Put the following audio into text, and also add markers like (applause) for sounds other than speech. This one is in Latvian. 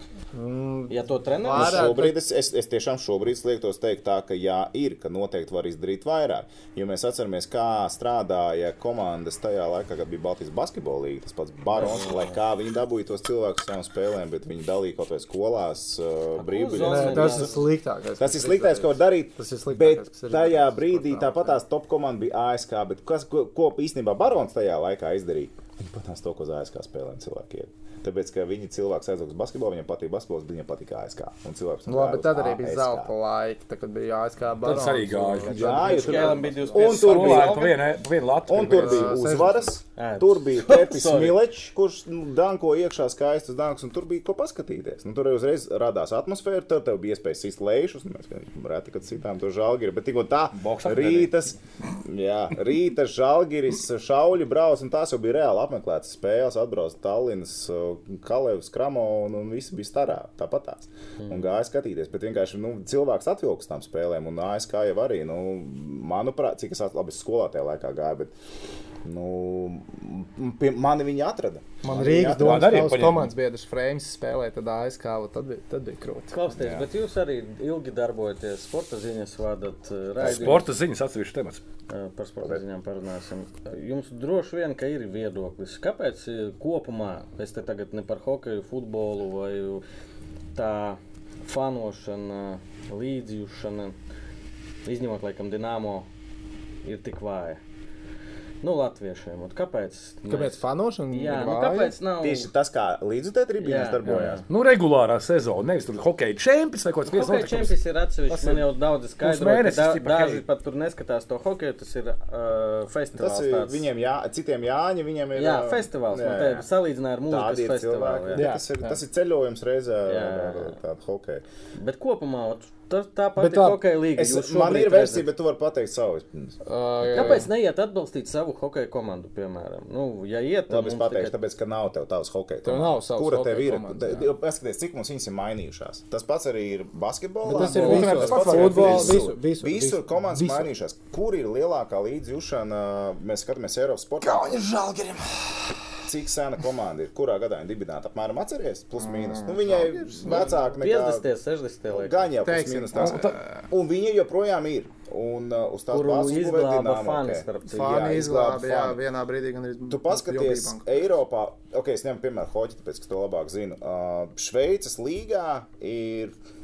Ja to Nu, treneris Vairāk, Šobrīd es, es, es tiešām šobrīd liektos teikt, tā, ka jā, ir, ka noteikti var izdarīt vairāk. Jo mēs atceramies, kā strādāja komandas tajā laikā, kad bija Baltijas basketbola līnija, tas pats Barons, lai kā viņi dabūja tos cilvēkus savām spēlēm, bet viņi dalīja kaut vai skolās uh, Uzzonas. brīvības. Nē, Tas ir sliktākais. Tas ir sliktais, ko var darīt. Tas ir sliktākais, Bet kas ir tajā bijis brīdī sportā. tāpat tās top komanda bija ASK. bet Kas, ko, ko īstenībā Barons tajā laikā izdarīja? Viņi patās to, ko uz ASK spēlēm cilvēkiem. Tāpēc, ka viņi cilvēks aizjūtas basketbolā, viņam patīk basketbols, bet viņam patīk ASK. Un cilvēks Nu, labi, tad arī bija ASK. zelta laika, tad, kad bija ASK barons. Tas arī gāja. Jā, jo tur Kēlam bija 25 Un tur skolā. bija Cilvēki pa vienu, pa vienu latu. Un tur bija sešdesmit. uzvaras, Ē, tur bija (laughs) Pepis sorry. Milečs, kurš nu, danko iekšā skaistas dankas, un tur bija ko paskatīties. Nu, tur jau uzreiz radās atmosfēra, tur tev bija iespējas sist lēšus, un mēs gan reti, kad citām to žalgiri, bet tikko tā, Boksā rītas, jā, rītas žalgiris, šauļi brauc, un tās jau bija reāli apmeklētas spēles, atbrauc Tallinas, uh, Kalevs, Kramo, un, un visi bija starā, tāpatās. Un gāja skatīties, bet vienkārši, nu, cilvēks atvilks tām spēlēm, un ASK jau arī, nu, manuprāt, cik es at- labi es skolā tajā laikā gāju, bet Nu, m- pie mani viņi atrada. Man Mani viņi Rīgas atrada. domā- arī domas paņem. komandas biedrs Frames spēlēja, tad ASK, vot tad bija, tad bija krūti. klausās, bet jūs arī ilgi darbojaties sporta ziņas, vadat eh, raidījumus. Sporta ziņas atsevišķi temats. Eh, Par sporta ziņām parunāsim. Jums droši vien ka ir viedoklis. Kāpēc eh, kopumā, es te tagad ne par hokeju, futbolu vai tā fanošana, līdzjūšana, izņemot laikam Dienāmo, ir tik vāja. Nu, latviešiem. Un kāpēc? Kāpēc fanošana? Jā, ir nu, vāja? kāpēc nav? Tieši tas, kā līdzjutētrībīnās Jā, darbojās. Nu, regulārā sezona, nevis tur hokeja čempions vai kaut kas Hokeja viens čempions ir atsevišķi. Man jau daudz skaidroja, mēnesis ka da, tipa, daži hei. pat tur neskatās to hokeju. Tas ir uh, festivāls. Tas ir tāds. viņiem, jā, citiem jāņa, viņiem ir. Jā, ā, festivāls. jā, Man te salīdzināja ar Tādi mūzikas ir festivālu. cilvēki. Jā, jā. Jā, tas, ir, jā. tas ir ceļojums reizē, Jā. tāda hokeja. Bet kopumā ot, tā, tā Bet pati tā- hokeja līga. Es, jūs man šobrīd ir versija, redzat. bet tu vari pateikt savu. vispirms. Ā, jā, Kāpēc neiet atbalstīt savu hokeja komandu, piemēram? Nu, ja iet, tad Labi, es mums pateikšu, tikai- tāpēc, ka nav tev tādas hokeja. Tev komandas. nav savas Kura hokeja tev ir? komandas, jā. Jo Paskaties, cik mums viņas ir mainījušās. Tas pats arī ir basketbolā. Bet tas ir un visos. tas pats arī Futbolā, visur. visur, visur, Visur visur. komandas Visur. mainījušās. Kur ir lielākā līdzjūšana? Mēs skatāmies Eiropas sportā. Kaunis žalgerim! Cik sena komanda ir? Kurā gadā viņa dibināta? Apmēram atceries? Plus Mm, mīnus. Nu, viņai vecāka nekā 50, 60 Gan liekas. jau Teiksim, tas minus tāds. Un viņi joprojām ir. Un uh, uz tādu Kuru izglāba fani, starp citu. Fani izglāba, jā, fani. vienā brīdī gan arī. Tu paskaties, Eiropā, ok, es ņemu piemēru hoķi, tāpēc, ka to labāk zinu. Uh, Šveices līgā ir